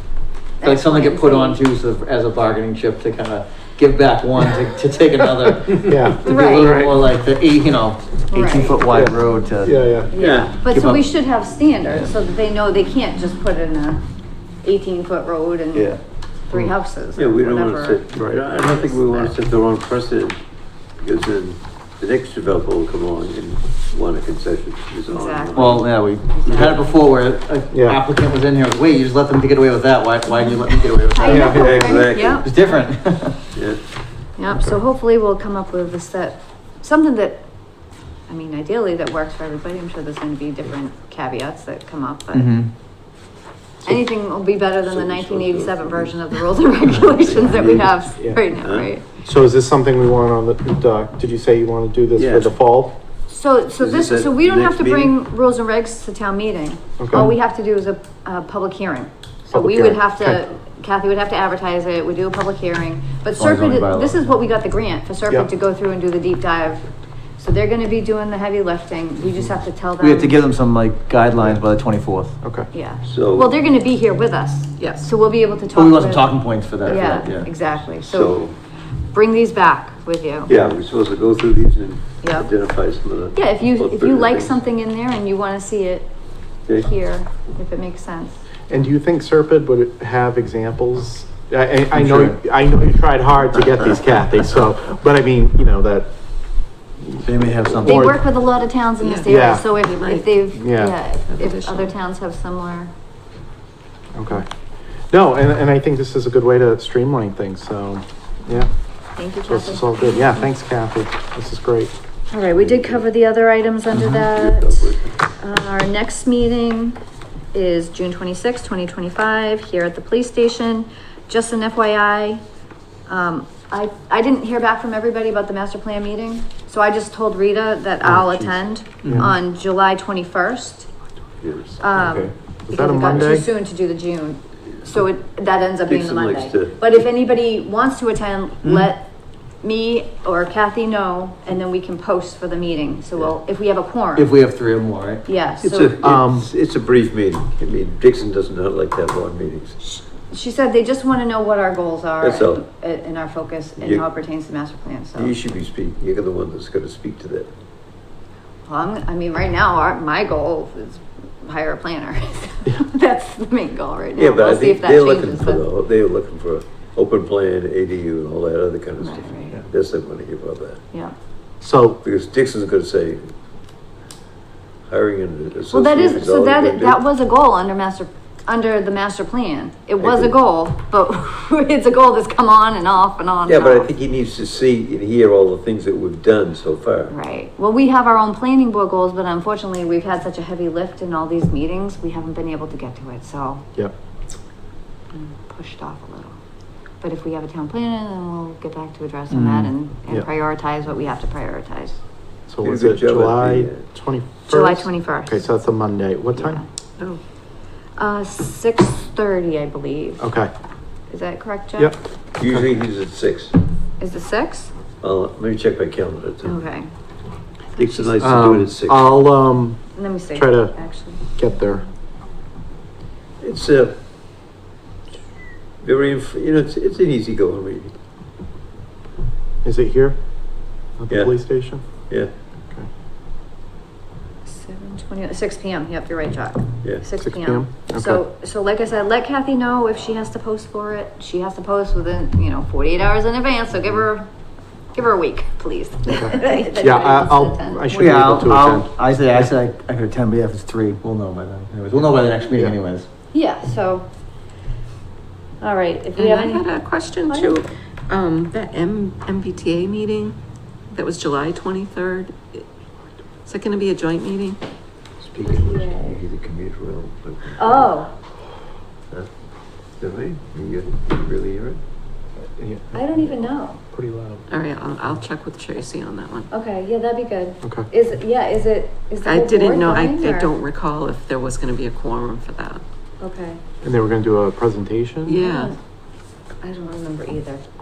Like something get put on too, so as a bargaining chip to kind of give back one to, to take another. To yeah, be a little Right. more like the, eight- you know, eighteen Right. foot wide Yeah. road to. yeah, yeah. Yeah, but Give so we up. should have standards so that they know they can't just put in a eighteen foot road Yeah. and three houses Yeah, or we don't wanna whatever. set, I don't think we wanna set the wrong precedent, because then the next developer will come along and want a concession. is all. Exactly. Well, yeah, we, we had it before where an Yeah. applicant was in here, wait, you just let them get away with that, why, why did you let me get away with I that? know, Yeah, right? exactly. Yep. It's different. Yeah, Yep, so hopefully we'll come up with a set, something that, I mean, ideally that works for everybody. I'm sure there's gonna be different caveats that come up, Mm-hmm. but anything will be better than the nineteen eighty-seven version of the rules and regulations that we have Yeah. right now, right? So is this something we want on the, doc? did you say you wanna do this Yeah. for the fall? So, so Is this, this at so we don't have next to bring rules and regs to town meeting. All Okay. Oh, we have to do is a, a public hearing. So Public we would hearing, have okay. to, Kathy would have to advertise it, we do a public hearing. But long as Serpent, only bylaw. this is what we got the grant for Yeah. Serpent to go through and do the deep dive. So they're gonna be doing the heavy lifting, we just have to tell them. We have to give them some like guidelines by the twenty-fourth. Okay. Yeah. So- Well, they're gonna be here with us. Yes. So we'll be able to talk. But we want some with- talking points for that, for that, Yeah, yeah. exactly. so, So bring these back with you. yeah, we're supposed to go through these and Yeah. identify some of the. Yeah, if you, if you bigger like things. something in there and you wanna see it Okay. here, if it makes sense. And do you think Serpide would have examples? I, I, I I'm know, sure. I know you tried hard to get these Kathy, so, but I mean, you know, that, They may have They Or- something. work with a lot of towns in this Yeah. area, Yeah. so if, if they've, Yeah. yeah, if- if other towns have similar, okay. No, and, and I think this is a good way to streamline things, so, yeah, thank you, this is Kathy. all good. Yeah, thanks Kathy, this is great. All right, we did cover the other items under that. Uh, Our next meeting is June twenty-sixth, twenty twenty-five, here at the police station. Just an FYI, um, I, I didn't hear back from everybody about the master plan meeting, so I just told Rita that I'll geez. attend Yeah. on July twenty-first. Okay. Yes. Um, Is that because a it got too Monday? soon to do the June, so it, that ends up being the Dixon likes Monday. to- But if anybody wants to attend, let me or Kathy know, and then we can post for the meeting, so we'll, if we have a If quorum. we have three or more, right? Yeah, It's so a, Um, it's, it's a brief meeting, I mean, Dixon does not like to have long meetings. she said they just wanna know what our goals are That's all. and, and our focus and You- how it pertains to master plan, so. You should be speaking, you're the one that's gonna speak to that. Well, I'm, I mean, right now, our, my goal is hire a planner. That's the main goal right now. Yeah, but I We'll see if think that they're looking changes. for, but- the- they're looking for open plan, ADU and all that other kind of Right, stuff. right. Yes, I'm gonna give up that, Yeah. So, because Dixon's gonna say, hiring an associate. Well, that is, so all you're that, gonna do. that was a goal under master, under the master plan. It was a agree. goal, but it's a goal that's come on and off and on Yeah, and but I off. think he needs to see and hear all the things that we've done so far. Right. Well, we have our own planning board goals, but unfortunately, we've had such a heavy lift in all these meetings, we haven't been able to get to it, so yeah, I'm pushed off a little. But if we have a town planner, then we'll get back to addressing that and, and Yeah. prioritize what we have to prioritize. so Did a was good it job at the, July uh, twenty-first? July 21st. Okay, so that's a Monday, what time? Oh. Uh, six thirty, I believe. Okay, Is that correct, Jeff? yep, Usually he's at six. Is it six? I'll, let me check my calendar. too. Okay. Dixon likes to do it um, at six. I'll, um, Let me see. Try to- Actually. get there. It's a very, inf- you know, it's, it's an easygoing meeting, Is it here? At the Yeah. police station? yeah, Seven twenty, uh, six P M, yep, you're right, Chuck. yeah. 6 Six P PM, M. So, so like I said, let Kathy know if she has to post for it, she has to post within, you know, forty-eight hours in advance, so give her, give her a week, please. Yeah, I- I'll, I should be Yeah, able I'll, to I'll, attend. I said, I said I I could attend, but yeah, if it's three, we'll know by then. Anyways, we'll know by the next meeting Yeah. anyways. Yeah, so. All right, if we And have I any. had a question too. Um, that M, MBTA meeting, that was July twenty-third. Is that gonna be a joint meeting? Speaking of which, you hear the commute rail. but- Oh, Did we? You you really hear it? Yeah, I don't even know. Pretty loud. All right, I'll, I'll check with Tracy on that one. Okay, yeah, that'd be good. Okay. Is, it- yeah, is it, Oh, is the I whole didn't board know, I, going, I or- don't recall if there was gonna be a quorum for that. Okay. And they were gonna do a presentation? Yeah. I don't remember either.